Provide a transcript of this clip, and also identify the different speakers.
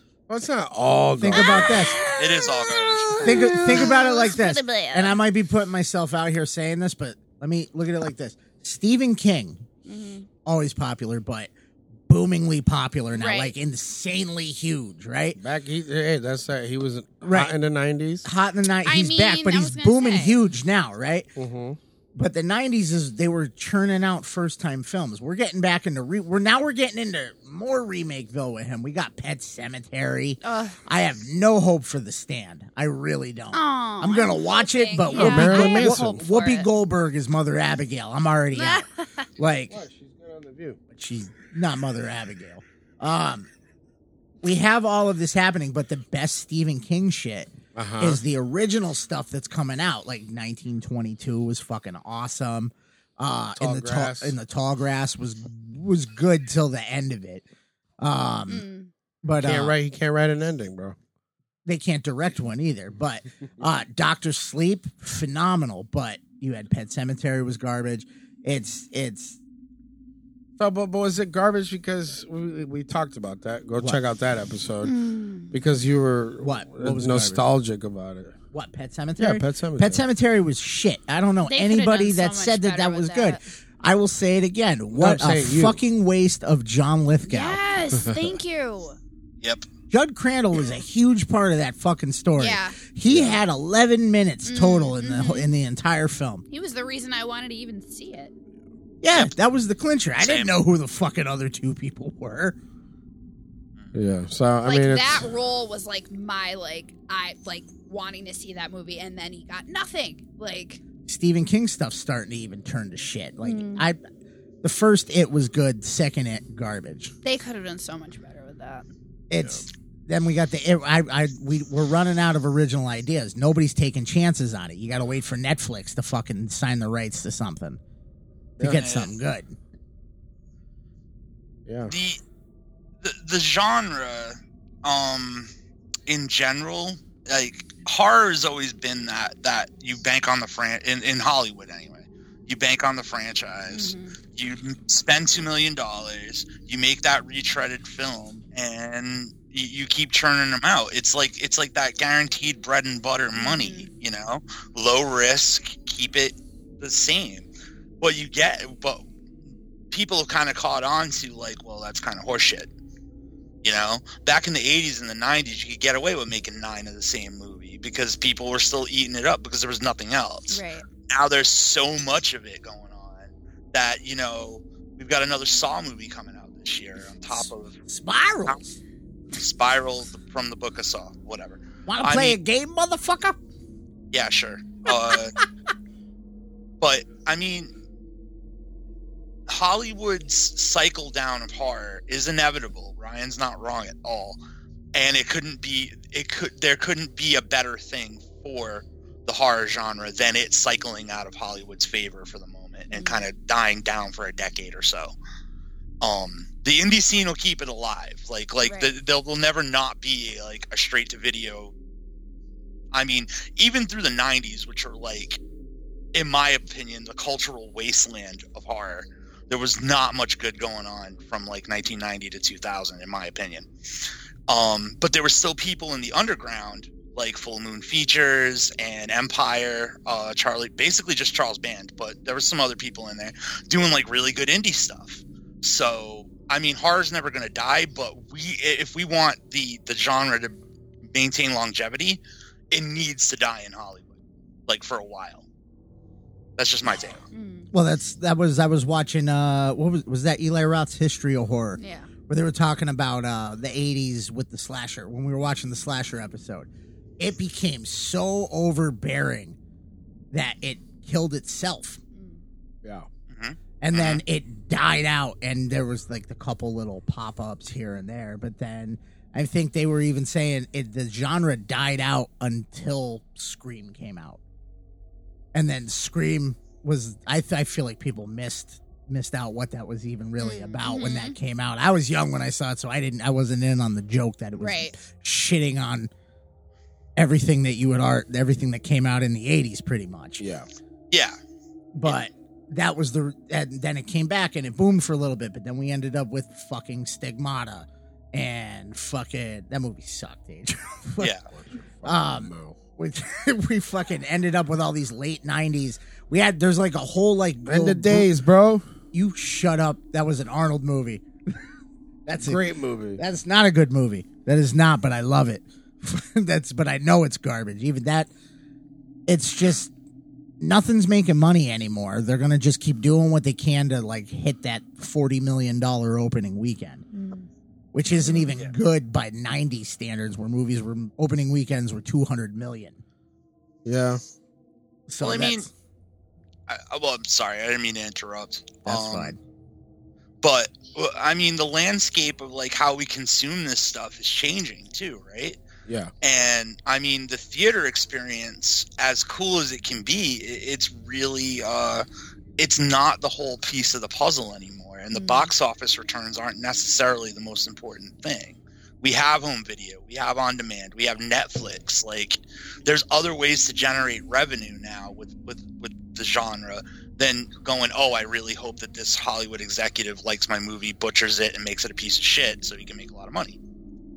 Speaker 1: well, it's not all.
Speaker 2: think
Speaker 1: gone.
Speaker 2: about this.
Speaker 3: It is all garbage.
Speaker 2: Think think about it like this. And I might be putting myself out here saying
Speaker 4: Mm-hmm.
Speaker 2: this, but let me look at it like this. Stephen King, always popular, but boomingly popular now,
Speaker 4: Right.
Speaker 2: like insanely huge, right?
Speaker 1: Back, he, hey, that's that. He was
Speaker 2: Right.
Speaker 1: right in the nineties.
Speaker 2: Hot in the night,
Speaker 4: I
Speaker 2: he's
Speaker 4: mean,
Speaker 2: back, but
Speaker 4: I
Speaker 2: he's
Speaker 4: was gonna
Speaker 2: booming
Speaker 4: say.
Speaker 2: huge now, right?
Speaker 1: Mm-hmm.
Speaker 2: But the '90s is they were churning out first-time films. We're getting back into re- we're now we're getting into more remakeville with him. We got Pet Cemetery.
Speaker 4: Ugh.
Speaker 2: I have no hope for The Stand. I really don't.
Speaker 4: Aw,
Speaker 2: I'm gonna
Speaker 4: I'm
Speaker 2: watch it,
Speaker 4: hoping.
Speaker 2: but
Speaker 4: Yeah,
Speaker 1: I
Speaker 2: Whoopi,
Speaker 1: have
Speaker 2: Whoop-
Speaker 4: hope for
Speaker 2: Whoopi
Speaker 4: it.
Speaker 2: Goldberg is Mother Abigail. I'm already out. like
Speaker 1: she's good on the view.
Speaker 2: she's not Mother Abigail. Um, we have all of this happening, but the best Stephen King shit
Speaker 1: Uh-huh.
Speaker 2: is the original stuff that's coming out. Like 1922 was fucking awesome. Uh,
Speaker 1: Tall
Speaker 2: in the
Speaker 1: Grass.
Speaker 2: tall in the tall grass was was good till the end of it. Um,
Speaker 4: Mm.
Speaker 2: but
Speaker 1: Can't
Speaker 2: uh,
Speaker 1: write. He can't write an ending, bro.
Speaker 2: they can't direct one either. But uh, Doctor Sleep, phenomenal. But you had Pet Cemetery was garbage. It's it's
Speaker 1: So, but, but was it garbage? Because we, we talked about that. Go
Speaker 2: What?
Speaker 1: check out that episode
Speaker 4: Hmm.
Speaker 1: because you were
Speaker 2: What? What was
Speaker 1: nostalgic about it.
Speaker 2: what Pet Cemetery.
Speaker 1: Uh, Yeah, Pet Sematary.
Speaker 2: Pet Cemetery was shit. I don't know
Speaker 4: They could've
Speaker 2: anybody
Speaker 4: done
Speaker 2: that
Speaker 4: so
Speaker 2: said
Speaker 4: much
Speaker 2: that
Speaker 4: better
Speaker 2: that was
Speaker 4: with
Speaker 2: good.
Speaker 4: that.
Speaker 2: I will say it again. What
Speaker 1: I'm
Speaker 2: a
Speaker 1: saying you.
Speaker 2: fucking waste of John Lithgow.
Speaker 4: Yes, thank you.
Speaker 3: Yep.
Speaker 2: Judd Crandall was a huge part of that fucking story.
Speaker 4: Yeah. Mm-hmm.
Speaker 2: He had 11 minutes total in the in the entire film.
Speaker 4: He was the reason I wanted to even see it.
Speaker 2: Yeah, that was the clincher. I didn't
Speaker 3: Same.
Speaker 2: know who the fucking other two people were.
Speaker 1: Yeah. So I
Speaker 4: like
Speaker 1: mean,
Speaker 4: that
Speaker 1: it's,
Speaker 4: role was like my like I like wanting to see that movie, and then he got nothing. Like
Speaker 2: Stephen King stuff's starting to even turn to shit. Like I the first it was good, second it garbage.
Speaker 4: they could have done so much better with that.
Speaker 2: It's then we got the it, I I we we're running out of original ideas. Nobody's taking chances on it. You got to wait for Netflix to fucking sign the rights to something to
Speaker 1: Yeah.
Speaker 2: get something good.
Speaker 1: yeah.
Speaker 3: The, the the genre, um, in general, like horror's always been that that you bank on the fran in, in Hollywood anyway. You bank on the franchise.
Speaker 4: Mhm.
Speaker 3: you spend two million dollars, you make that retreaded film, and you, you keep churning them out. It's like it's like that guaranteed bread and butter money, you know, low risk, keep it the same. What you get, but people have kind of caught on to like, well, that's kind of horseshit. You know, back in the '80s and the '90s, you could get away with making nine of the same movie because people were still eating it up because there was nothing else
Speaker 4: Right.
Speaker 3: now there's so much of it going on that you know we've got another Saw movie coming out this year on top of
Speaker 2: Spirals.
Speaker 3: Spiral from the Book of Saw, whatever.
Speaker 2: Want to
Speaker 3: I
Speaker 2: play
Speaker 3: mean-
Speaker 2: a game, motherfucker?
Speaker 3: Yeah, sure. Uh, but I mean, Hollywood's cycle down of horror is inevitable. Ryan's not wrong at all, and it couldn't be. It could. There couldn't be a better thing for the horror genre than it cycling out of Hollywood's favor for the moment and kind of dying down for a decade or so. Um, the indie scene will keep it alive. Like, like
Speaker 4: Right.
Speaker 3: the, they'll, they'll never not be like a straight to video. I mean, even through the 90s which are like in my opinion the cultural wasteland of horror there was not much good going on from like 1990 to 2000 in my opinion um, but there were still people in the underground like full moon features and empire uh, charlie basically just charles band but there were some other people in there doing like really good indie stuff so i mean horror's never going to die but we if we want the the genre to maintain longevity it needs to die in Hollywood, like for a while. That's just my take.
Speaker 4: Mm.
Speaker 2: Well, that's that was I was watching. Uh, what was was that Eli Roth's History of Horror,
Speaker 4: Yeah.
Speaker 2: where they were talking about uh the '80s with the slasher. When we were watching the slasher episode, it became so overbearing that it killed itself.
Speaker 4: Mm.
Speaker 1: Yeah.
Speaker 3: Mm-hmm.
Speaker 2: and then it died out and there was like the couple little pop-ups here and there but then i think they were even saying it the genre died out until scream came out and then scream was i, th- I feel like people missed missed out what that was even really about when that came out i was young when i saw it so i didn't i wasn't in on the joke that it was
Speaker 4: Right.
Speaker 2: shitting on everything that you would art everything that came out in the 80s pretty much
Speaker 1: Yeah.
Speaker 3: Yeah,
Speaker 2: but that was the and then it came back and it boomed for a little bit but then we ended up with fucking stigmata and fucking that movie sucked Angel.
Speaker 3: yeah,
Speaker 2: um
Speaker 1: No.
Speaker 2: we, we fucking ended up with all these late 90s we had there's like a whole like
Speaker 1: End
Speaker 2: little-
Speaker 1: of days, bro.
Speaker 2: you shut up that was an arnold movie That's a-
Speaker 1: Great movie.
Speaker 2: That's not a good movie. That is not, but I love it. That's but I know it's garbage. Even that it's just nothing's making money anymore. They're going to just keep doing what they can to like hit that 40 million dollar opening weekend.
Speaker 4: Mm-hmm.
Speaker 2: Which isn't even good by 90 standards where movies were opening weekends were 200 million.
Speaker 1: yeah.
Speaker 2: So
Speaker 3: Well, I mean,
Speaker 2: that's-
Speaker 3: I, I- well, I'm sorry, I didn't mean to interrupt.
Speaker 2: that's
Speaker 3: Um,
Speaker 2: fine.
Speaker 3: But well, I mean, the landscape of like how we consume this stuff is changing too, right?
Speaker 1: Yeah.
Speaker 3: And I mean, the theater experience, as cool as it can be, i- it's really, uh, it's not the whole piece of the puzzle anymore. And the
Speaker 4: Mm.
Speaker 3: box office returns aren't necessarily the most important thing. We have home video, we have on demand, we have Netflix. Like, there's other ways to generate revenue now with with with the genre than going, oh, I really hope that this Hollywood executive likes my movie, butchers it, and makes it a piece of shit so he can make a lot of money.